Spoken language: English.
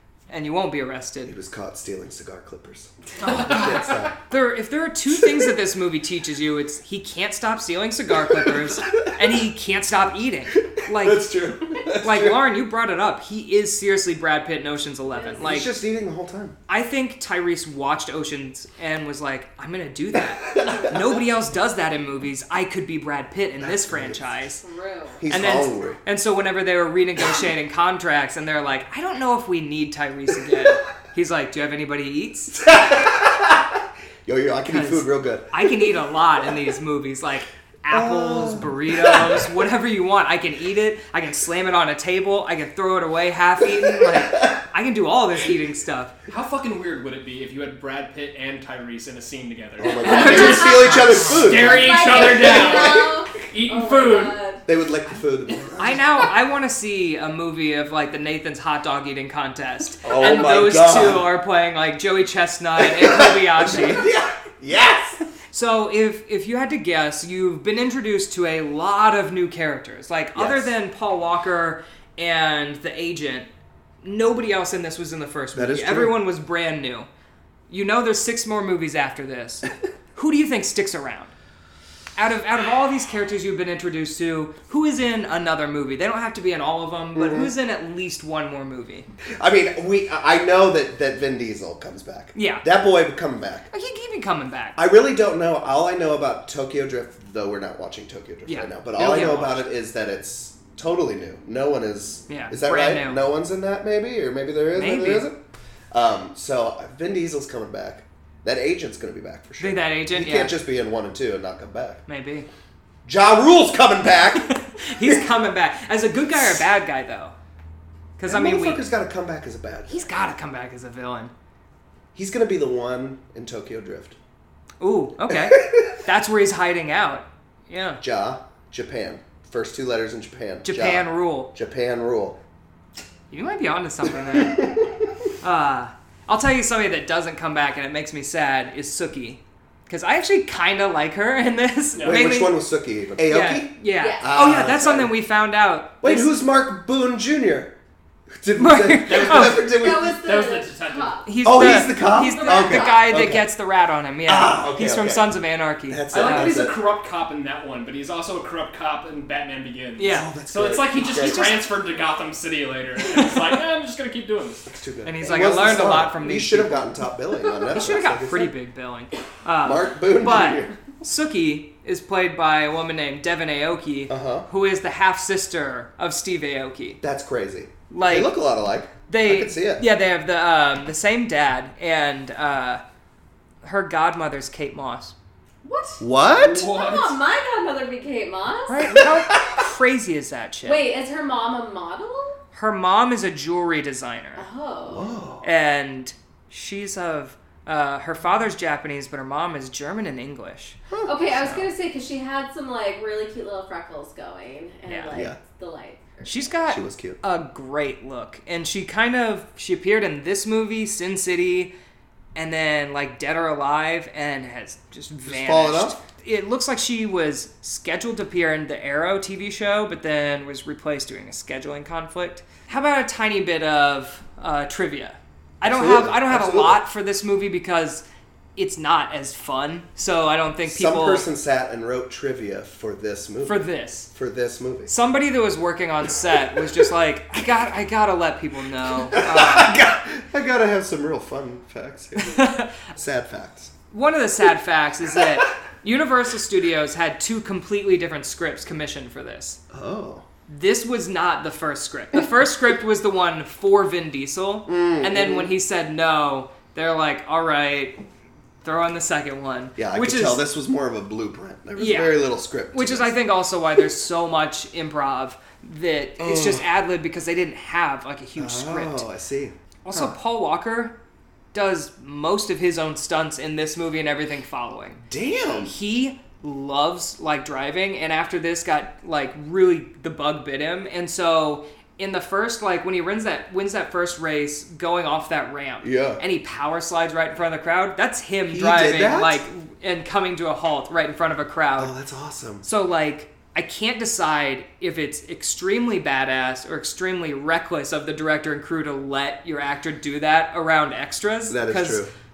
and you won't be He arrested. was caught stealing cigar clippers. Oh, That's, uh, There, if there are two things that this movie teaches you, it's he can't stop stealing cigar clippers and he can't stop eating. Like, that's true. That's like true. Lauren, you brought it up. He is seriously Brad Pitt in Ocean's Eleven. Yes. Like, He's just eating the whole time. I think Tyrese watched Oceans and was like, I'm gonna do that. Nobody else does that in movies. I could be Brad Pitt in That's this great. franchise. True. He's And hungry. then, and so whenever they were renegotiating contracts, and they're like, I don't know if we need Tyrese again. He's like, Do you have anybody who eats? Yo, yo, I can eat Because- food real good. I can eat a lot in these movies, like Oh. apples, burritos, whatever you want. I can eat it. I can slam it on a table. I can throw it away half eaten. Like, I can do all this eating stuff. How fucking weird would it be if you had Brad Pitt and Tyrese in a scene together? Oh my god. They would steal each other's food. Scary. Eat each other down. Oh Eating my food. God. They would lick the food. I now I want to see a movie of like the Nathan's hot dog eating contest, Oh and my those God. two are playing like Joey Chestnut and Kobayashi. yeah. Yes. so if if you had to guess, you've been introduced to a lot of new characters. Like other Yes. than Paul Walker and the agent, nobody else in this was in the first That movie. is true. Everyone was brand new. You know, there's six more movies after this. who do you think sticks around? Out of out of all these characters you've been introduced to, who is in another movie? They don't have to be in all of them, Mm-hmm. but who's in at least one more movie? I mean, we. I know that that Vin Diesel comes back. Yeah. That boy would come Like, back. Oh, he keep coming back. I really don't know. All I know about Tokyo Drift, though we're not watching Tokyo Drift Yeah. right now, but It'll all I get know about it is that it's totally new. No one is. Yeah, Is that brand right? new. No one's in that, maybe? Or maybe there is, maybe Maybe. there isn't? Um, so Vin Diesel's coming back. That agent's going to be back for sure. Think that agent? He yeah, can't just be in one and two and not come back. maybe. Ja Rule's coming back! He's coming back as a good guy or a bad guy though, because I mean we, motherfucker's got to come back as a bad. he's got to come back as a villain. He's going to be the one in Tokyo Drift. Ooh, okay, that's where he's hiding out. Yeah, Ja, Japan. First two letters in Japan. Ja. Japan rule. Japan rule. You might be onto something there. Uh, I'll tell you somebody that doesn't come back and it makes me sad is Suki. Because I actually kind of like her in this. Yeah. Wait, Maybe- which one was Suki even? Yeah. Aoki? yeah. Yes. oh, yeah, Ah, that's okay. something we found out. Wait, They- who's Mark Boone Jr.? Did we Mark- say, Oh. did we- That was the, That was the detective. cop. He's Oh, the, he's the cop? He's the, Okay. the guy that Okay. gets the rat on him. Yeah. Ah, okay, he's from okay. Sons of Anarchy. That's I like Uh, that he's a the- corrupt cop in that one, but he's also a corrupt cop in Batman Begins. Yeah. Oh, that's So it's good. like he just He just- transferred to Gotham City later. And it's like, eh, I'm just gonna keep doing this. It's too good. And he's It like, I was the learned a song. lot from You these should have gotten top billing on that. He should have got pretty big billing. Uh, Mark Boone But Jr. Suki is played by a woman named Devin Aoki, Uh-huh. who is the half sister of Steve Aoki. That's crazy. Like- they look a lot alike. They I can see it. Yeah, they have the um, the same dad, and uh, her godmother's Kate Moss. What? What? What? I want my godmother to be Kate Moss. Right? How crazy is that shit? Wait, is her mom a model? Her mom is a jewelry designer, Oh. Oh, and she's of uh, her father's Japanese, but her mom is German and English. Okay, I was gonna say because she had some like really cute little freckles going and Yeah. like Yeah. the light. She's got she was cute. a great look. And she kind of she appeared in this movie, Sin City, and then like Dead or Alive, and has just vanished. fallen off? It looks like she was scheduled to appear in the Arrow TV show, but then was replaced during a scheduling conflict. How about a tiny bit of uh, trivia? I don't Absolutely. have I don't have Absolutely. a lot for this movie because it's not as fun. So I don't think people Some person sat and wrote trivia for this movie. for this For this movie. somebody that was working on set was just like, I got, I gotta let people know. Uh, I gotta have some real fun facts here. Sad facts. one of the sad facts is that Universal Studios had two completely different scripts commissioned for this. Oh. This was not the first script. The first script was the one for Vin Diesel, Mm. and then when he said no, they're like, all right, throw in the second one. Yeah, I which could is tell this was more of a blueprint. There was Yeah. very little script. to which is this. I think also why there's so much improv that it's just ad lib because they didn't have like a huge script. Oh, I see. Also, Paul Walker does most of his own stunts in this movie and everything following. Damn. He loves like driving, and after this, got like really the bug bit him, and so in the first like when he wins that wins that first race going off that ramp Yeah. and he power slides right in front of the crowd that's him He did driving that? Uh. like and coming to a halt right in front of a crowd Oh, that's awesome. so like I can't decide if it's extremely badass or extremely reckless of the director and crew to let your actor do that around extras. That is 'cause true.